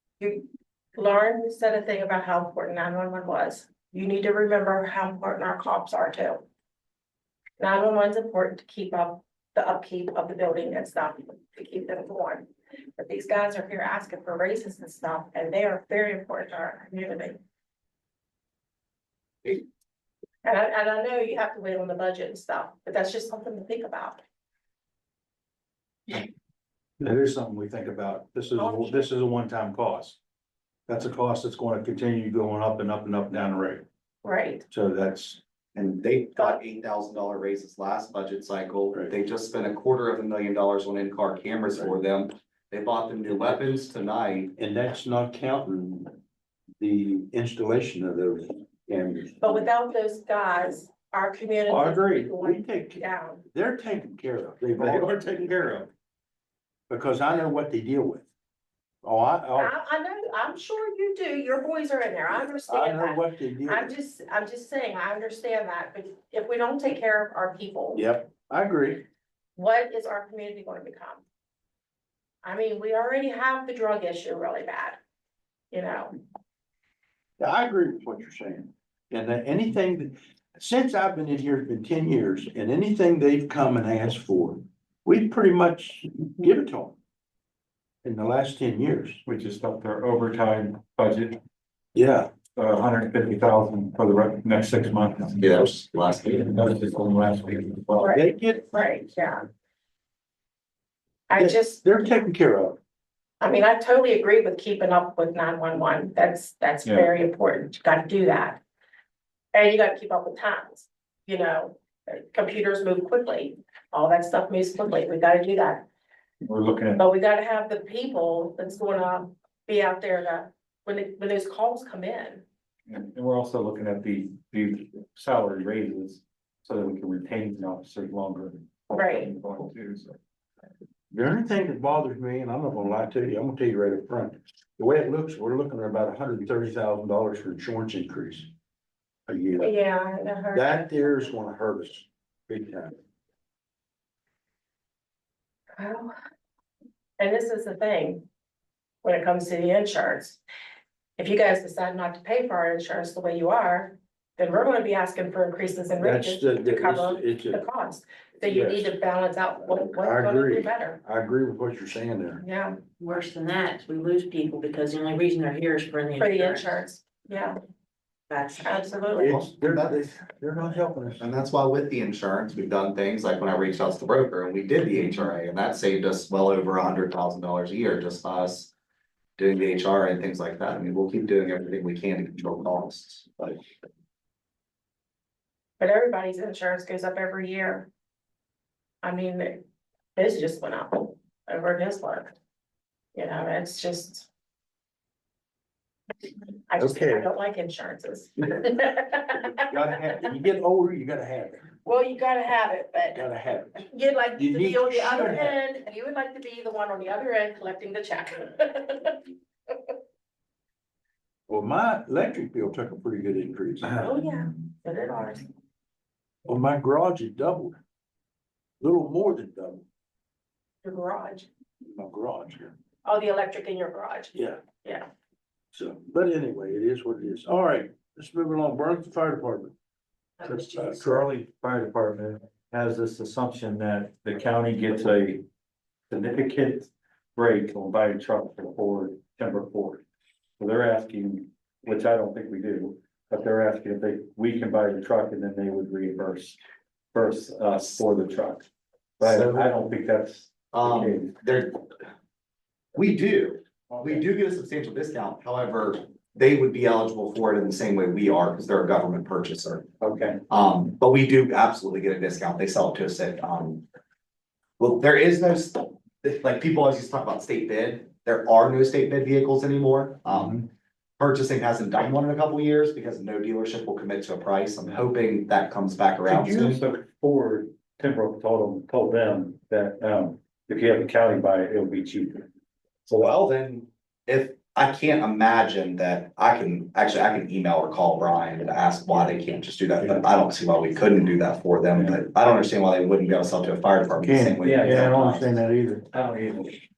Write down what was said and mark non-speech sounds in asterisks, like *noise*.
You, Lauren said a thing about how important nine one one was. You need to remember how important our cops are too. Nine one one's important to keep up the upkeep of the building and stuff, to keep them warm. But these guys are here asking for raises and stuff, and they are very important to our community. And I, and I know you have to wait on the budget and stuff, but that's just something to think about. That is something we think about. This is, Oh, sure. this is a one-time cost. That's a cost that's going to continue going up and up and up down the road. Right. So that's, And they got eight thousand dollar raises last budget cycle. Right. They just spent a quarter of a million dollars on in-car cameras for them. They bought them new weapons tonight. and that's not counting the installation of those cameras. Oh, But without those guys, our community. I agree. is We going take, Down. they're taken care of. They are taken care of. Because I know what they deal with. Oh, I, oh, I, I know, I'm sure you do, your boys are in there, I I understand know that. what they deal I'm with. just, I'm just saying, I understand that, but if we don't take care of our people, Yep, I agree. what is our community going to become? I mean, we already have the drug issue really bad, you know, Yeah, I agree with what you're saying. And that anything, that- since I've been in here, it's been ten years, and anything they've come and asked for, we pretty much give it to them. In the last ten years. We just up their overtime budget, Yeah. uh hundred and fifty thousand for the re- next six months. Yes, last And That was just on last week as well. Right. They get, right, yeah. I Yeah. just, they're taken care of. I mean, I totally agree with keeping up with nine one one, that's, that's Yeah. very important, you gotta do that. And you gotta keep up with times, you know, computers move quickly, all that stuff moves quickly, we gotta do that. We're looking at, But we gotta have the people that's gonna be out there to, when, it- when those calls come in. and we're also looking at the, the salary raises so that we can retain the officers longer. than Right. Going to, so. The only thing that bothers me, and I'm not gonna lie to you, I'm gonna tell you right up front, the way it looks, we're looking at about hundred and thirty thousand dollars for insurance increase. A year. Yeah, I heard. That there is gonna hurt us big time. Well, And this is the thing, when it comes to the insurance. If you guys decide not to pay for our insurance the way you are, then we're gonna be asking for increases in That's wages the, to cover it's, it's, the a- cost. So you need to balance out what, what's I gonna agree. be better, I agree with what you're saying there. yeah, Worse than that, we lose people because the only reason they're here is for the for the insurance. insurance, yeah, That's, absolutely. It's, they're not, they're not helping us. And that's why with the insurance, we've done things like when I reached out to the broker and we did the HRA and that saved us well over hundred thousand dollars a year just by us. Doing the HRA and things like that. I mean, we'll keep doing everything we can to control costs, but But everybody's insurance goes up every year. I mean, his just went up over his work. You know, it's just. I just, I Okay. don't like insurances. *laughs* Gotta have, it. you get older, you gotta have it, Well, you gotta have it, but gotta have it. you'd like to You need be on to the other share that. end, you would like to be the one on the other end collecting the check. *laughs* Well, my electric bill took a pretty good increase. Oh, yeah, but it ours. Well, my garage had doubled. Little more than doubled Your garage, my garage here. oh, the electric in your garage, Yeah. Yeah. So, but anyway, it is what it is. All right, let's move along. Burns Fire Department. that was Uh, just- Charlie Fire Department has this assumption that the county gets a significant break on buying trucks for Ford, Timber Ford. So they're asking, which I don't think we do, but they're asking if they, we can buy the truck and then they would reimburse first us for the truck. But I don't think that's the um. case. There. We do, we do get a substantial discount, however, they would be eligible for it in the same way we are, because they're a government purchaser. Okay, Um, but we do absolutely get a discount, they sell it to us at, um. Well, there is no, s- like, people always used to talk about state bid, there are no state bid vehicles anymore, um. Purchasing hasn't done one in a couple of years because no dealership will commit to a price, I'm hoping that comes back around soon. so Ford, Timbrook told them, told them that, um, if you have the county buy it, it'll be cheaper. So well, then, if, I can't imagine that I can, actually, I can email or call Brian and ask why they can't just do that, but I don't see why we couldn't do that for them, but I don't understand why they wouldn't be able to sell to a fire department the same way. Yeah, I don't understand that either. I don't either.